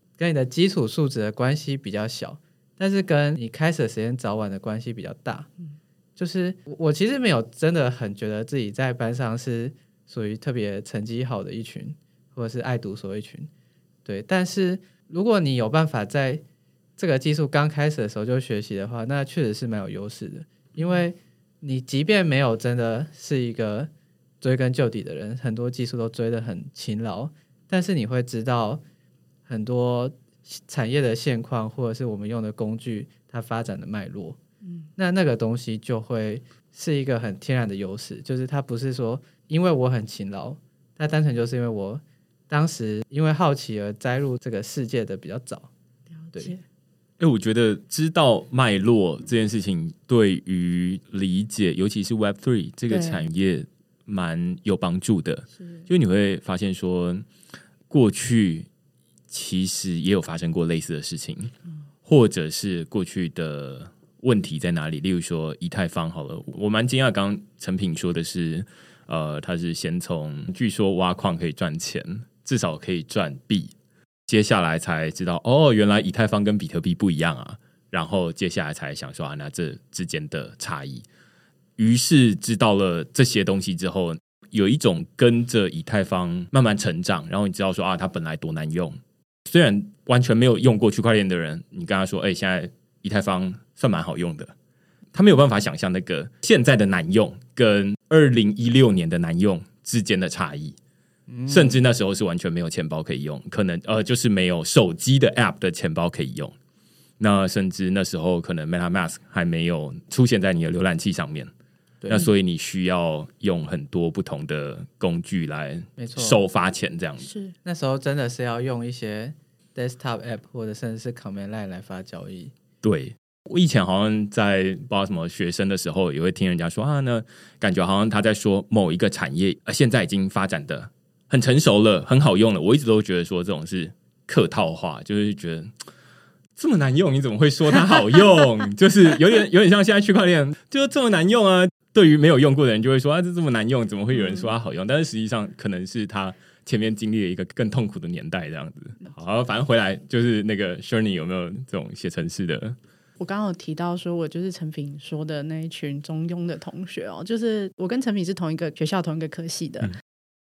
跟你的基础素质的关系比较小，但是跟你开始的时间早晚的关系比较大。嗯，就是我其实没有真的很觉得自己在班上是属于特别成绩好的一群，或者是爱读书的一群，对，但是。如果你有办法在这个技术刚开始的时候就学习的话，那确实是蛮有优势的。因为你即便没有真的是一个追根究底的人，很多技术都追得很勤劳，但是你会知道很多产业的现况，或者是我们用的工具它发展的脉络。嗯，那那个东西就会是一个很天然的优势，就是它不是说因为我很勤劳，它单纯就是因为我。当时因为好奇而栽入这个世界的比较早，对。哎、欸，我觉得知道脉络这件事情对于理解，尤其是 Web Three 这个产业蛮有帮助的。是，就你会发现说，过去其实也有发生过类似的事情，嗯、或者是过去的问题在哪里？例如说以太坊好了，我蛮惊讶，刚刚成品说的是，呃，他是先从据说挖矿可以赚钱。至少可以赚币，接下来才知道哦，原来以太坊跟比特币不一样啊。然后接下来才想说啊，那这之间的差异。于是知道了这些东西之后，有一种跟着以太坊慢慢成长。然后你知道说啊，它本来多难用。虽然完全没有用过区块链的人，你跟他说，哎，现在以太坊算蛮好用的。他没有办法想象那个现在的难用跟二零一六年的难用之间的差异。甚至那时候是完全没有钱包可以用，可能呃就是没有手机的 App 的钱包可以用。那甚至那时候可能 MetaMask 还没有出现在你的浏览器上面，那所以你需要用很多不同的工具来没错收发钱这样子。是那时候真的是要用一些 desktop app 或者甚至是 command line 来发交易。对，我以前好像在不知道什么学生的时候，也会听人家说啊，那感觉好像他在说某一个产业，呃，现在已经发展的很成熟了，很好用了。我一直都觉得说这种是客套话，就是觉得。这么难用，你怎么会说它好用？就是有点有点像现在区块链，就是这么难用啊！对于没有用过的人，就会说啊，这这么难用，怎么会有人说它好用？但是实际上，可能是他前面经历了一个更痛苦的年代，这样子。好，反正回来就是那个 Shirley 有没有这种写程式的？我刚刚有提到说，我就是陈品说的那一群中庸的同学哦，就是我跟陈品是同一个学校同一个科系的。嗯、